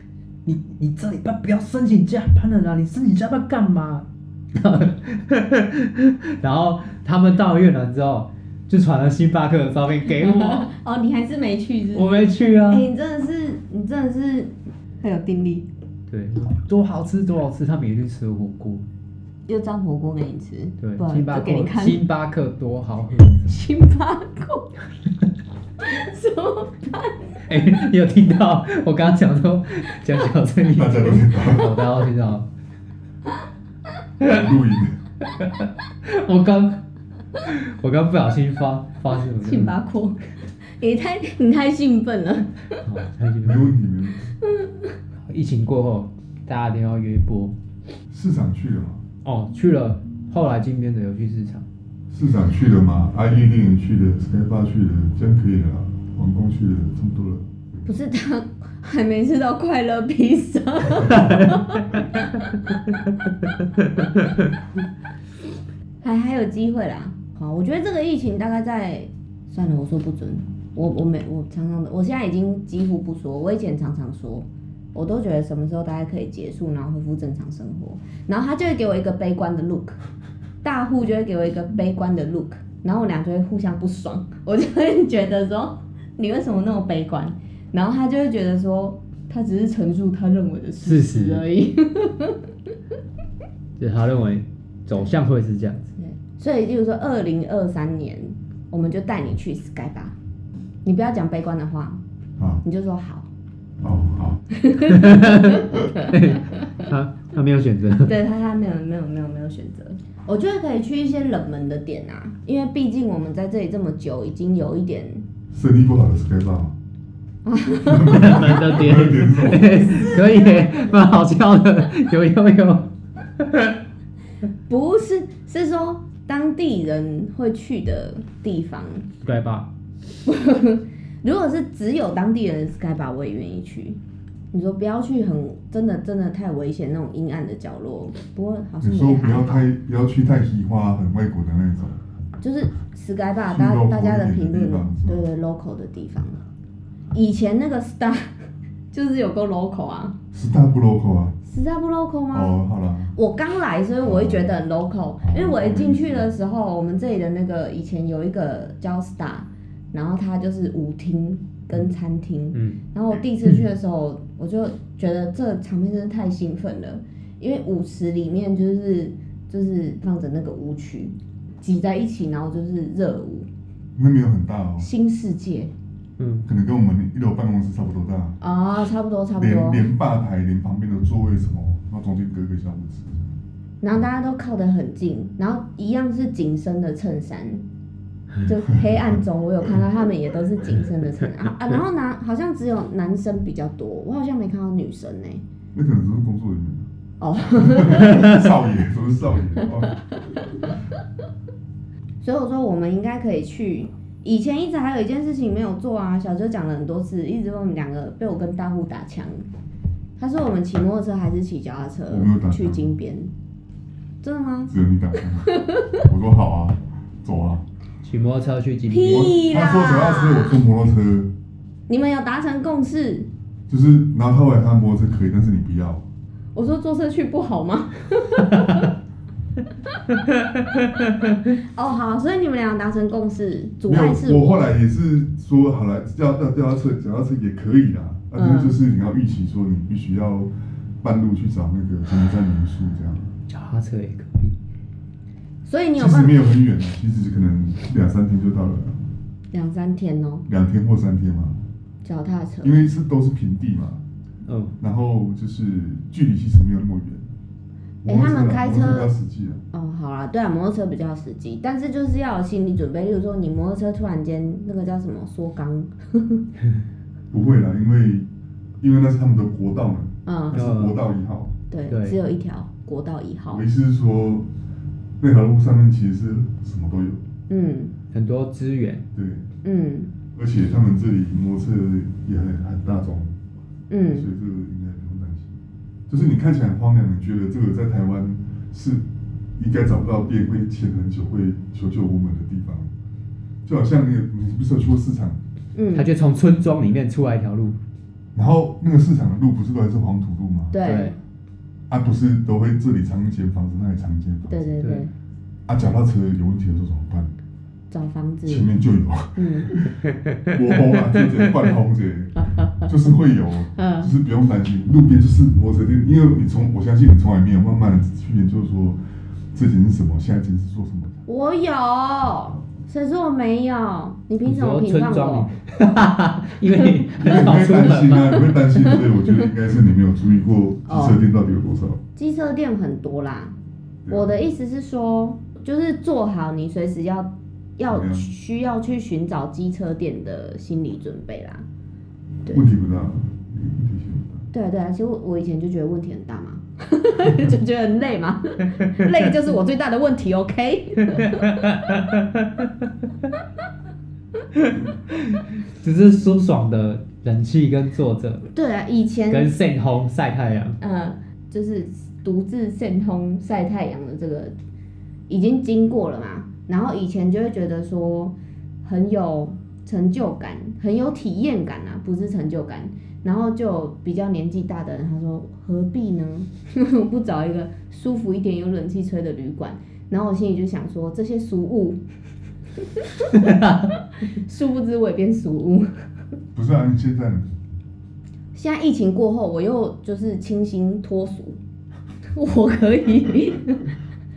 你你这礼拜不要申请加班了啦，你申请加班干嘛？ 然后他们到了越南之后，就传了星巴克的照片给 我，哦，你还是没去是不我是？没去啊哎、。你真的是，你真的是很有定力，对，多好吃多好吃，他们也去吃火锅。又找火锅给你吃，对不，然星巴就给你克，看星巴克多好喝。星巴克。 什么？ 哎、你有听到我刚刚讲说讲小声一大家都点，听到了好，大家都听到了。录音，我刚我刚不小心发发现我杏巴阔，你太你太兴奋了。好，太兴没奋问题，没问题。疫情过后，大家一定要约一波市场去了吗？哦。去了后来金边的游戏市场，市场去了吗？ID 猎人去了，Sky Bar 去了，这样可以了啦。皇宫去了，差不多了。不是他还没吃到快乐披萨，还还有机会啦。好，我觉得这个疫情大概在算了，我说不准，我我每我常常我现在已经几乎不说，我以前常常说，我都觉得什么时候大概可以结束，然后恢复正常生活，然后他就会给我一个悲观的 look，大户就会给我一个悲观的 look，然后我俩就会互相不爽，我就会觉得说你为什么那么悲观？然后他就会觉得说，他只是陈述他认为的事事实实而已。就是他认为走向会是这样 子。所以，例如说，二零二三年，我们就带你去 Sky 吧。你不要讲悲观的话，啊，你就说好。哦，好，他他没有选择， 对他，他没有没有没有没有选择。我觉得可以去一些冷门的点啊，因为毕竟我们在这里这么久，已经有一点生意不好的 Sky Bar，蛮的点有点肉。可以耶，蛮好笑的，有有有。不是是说当地人会去的地方。对吧？如果是只有当地人的 Sky 吧，我也愿意去。你说不要去很真的真的太危险那种阴暗的角落，不过好像你说也不还要好。太不要去太西化、很外国的那种。就是 Sky 吧，去大 local 大家的一评点的地论方是，吧对对 local 的地方。以前那个 Star 就是有够 local 啊是大不 local 啊。 ，Star 不 local 吗？哦，好啦，我刚来，所以我会觉得很 local，因为我一进去的时候，我们这里的那个以前有一个叫 Star，然后它就是舞厅跟餐厅，嗯，然后我第一次去的时候，我就觉得这场面真的太兴奋了，因为舞池里面就是就是放着那个舞曲，挤在一起，然后就是热舞，那没有很大哦，新世界嗯，可能跟我们一楼办公室差不多大，啊、差不多差不连多。连吧台、连旁边的座位什么，然后中间隔一个小舞池。然后大家都靠得很近，然后一样是紧身的衬衫，就黑暗中我有看到他们也都是紧身的 衬衫啊，啊然后男好像只有男生比较多，我好像没看到女生呢、那可能都是工作人员哦。 啊， 少爷都是少爷。哦所以我说我们应该可以去。以前一直还有一件事情没有做啊，小周讲了很多次，一直问我们两个被我跟大户打枪。他说我们骑摩托车还是骑脚踏车我没有打枪去金边，真的吗？只有你打枪。我说好啊，走啊。骑摩托车去金边，屁我他说脚踏车，我说摩托车。你们有达成共识？就是拿他来按摩是可以，但是你不要。我说坐车去不好吗？ 哦，好，所以你们俩有达成共识，阻没有碍是，我后来也是说好了，要要要车，脚踏车也可以啦。啊，嗯就是就是你要预期说你必须要半路去找那个柬埔寨民宿这样。脚踏车也可以。所以你有其实办没有很远啊，其实可能两三天就到了，两三天哦，两天或三天嘛，脚踏车因为是都是平地嘛，嗯，然后就是距离其实没有那么远。哎他们开车摩托比较实际啊，哦，好啦，对啊，摩托车比较实际，但是就是要有心理准备。例如说，你摩托车突然间那个叫什么缩缸，不会啦，因为因为那是他们的国道嘛，嗯那，是国道一号。对，对只有一条国道一号我意，思是说，那条路上面其实是什么都有，嗯很多资源，对，嗯而且他们这里摩托车也很很大众，所以嗯，这个应该不用担心。就是你看起来很荒凉，你觉得这个在台湾是应该找不到店会签很久、会求救无门的地方，就好像那个你不是有去过市场，他嗯，就从村庄里面出来一条路，然后那个市场的路不是都还是黄土路吗？对，啊，不是都会这里藏一间房子，那里藏一间房子，对对对对，啊，脚踏车有问题的时候怎么办？找房子，前面就有。嗯我红啊，就这半红这， 就是会有，就嗯是不用担心。路边就是摩托车店，因为你从我相信你从来没有慢慢的去研究说这间是什么，下一间是做什么。我有，谁说我没有？你凭你什么说评村判我庄？里， 因为你因为很你少会出担门 心嘛。啊，你会担心，所以我觉得应该是你没有注意过机车店到底有多少。机车店很多啦。对我的意思是说，就是做好你随时要怎么要样需要去寻找机车店的心理准备啦。对问题不大，问题性不大。对啊对啊，其实我我以前就觉得问题很大嘛， 就觉得很累嘛， 累就是我最大的问题。OK，只是舒爽的冷气跟坐着，对啊，以前跟晒烘晒太阳。呃，就是独自线通晒太阳的这个已经经过了嘛，然后以前就会觉得说很有成就感，很有体验感啊，不是成就感。然后就有比较年纪大的人，他说何必呢？ 不找一个舒服一点、有冷气吹的旅馆。然后我心里就想说，这些俗物， 殊不知我也变俗物。不是啊，你现在呢现在疫情过后，我又就是清新脱俗， 我可以，